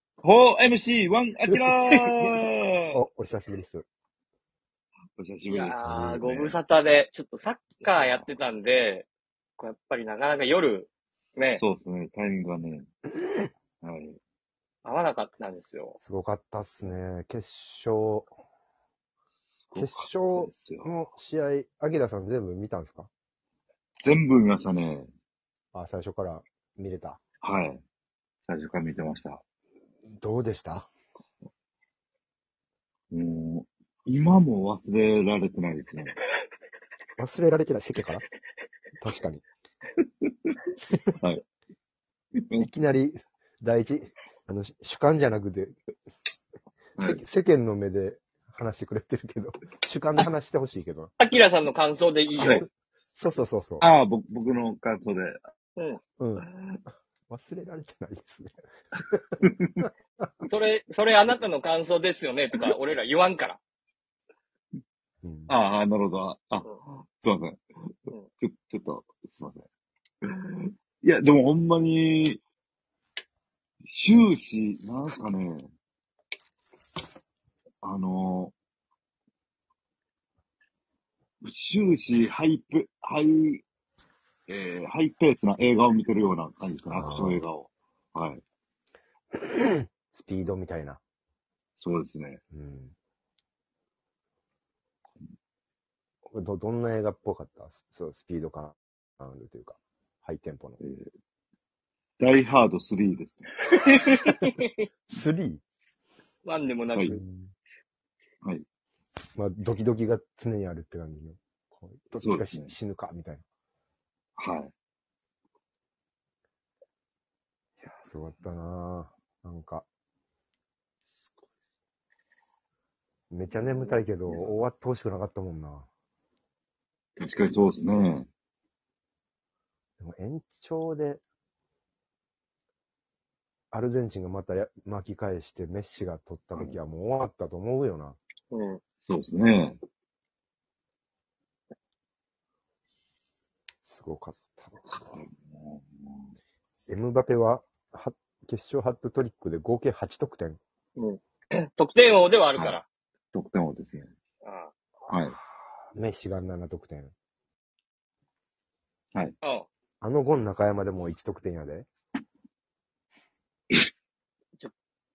4MC1 アキラーお、お久しぶりです。お久しいぶりやです、ー、ご無沙汰で、ちょっとサッカーやってたんで、こうやっぱりなかなか夜、ね、そうですね、タイミングがね。はい。合わなかったんですよ。すごかったっすね。決勝決勝ですよの試合、アキラさん全部見たんですか全部見ましたね。あ、最初から見れた。はい。最初から見てました。どうでしたもう、今も忘れられてないですね。忘れられてない、世間から確かに。はい。いきなり、第一、あの、主主観じゃなくて、はい世世間の目で話してくれてるけど、主観で話してほしいけどな。アキラさんの感想でいいよ。はいそうそうそうそう。ああ、僕、僕の感想で。うん。忘れられてないですね。それ、それあなたの感想ですよねとか、俺ら言わんから。うんああ、なるほど。あ、うんすいません。ちょ、ちょっと、すいません。いや、でもほんまに、終始、なんかね、あの、終始、ハイプ、ハイ、えーハイペースな映画を見てるような感じですね、アクション映画を。はい。スピードみたいな。そうですね。うん。ど、どんな映画っぽかったスそう、スピード感あるというか、ハイテンポの。ダイハード3ですね。 3? なんでもなく、はういんはい。まあ、ドキドキが常にあるって感じの。こうどっちそうかでし、すね死ぬか、みたいな。はい。すごかったなぁ。なんか。めちゃ眠たいけど、終わってほしくなかったもんな。確かにそうですね。でも延長で、アルゼンチンがまたや巻き返して、メッシが取った時はもう終わったと思うよな。うん。そうですね。すごかったな。もエムバペは、は決勝ハットトリックで合計8得点。得点王ではあるから。う得点王ですね。あはい。メッシが7得点。あうん。あのゴン中山でも1得点やで。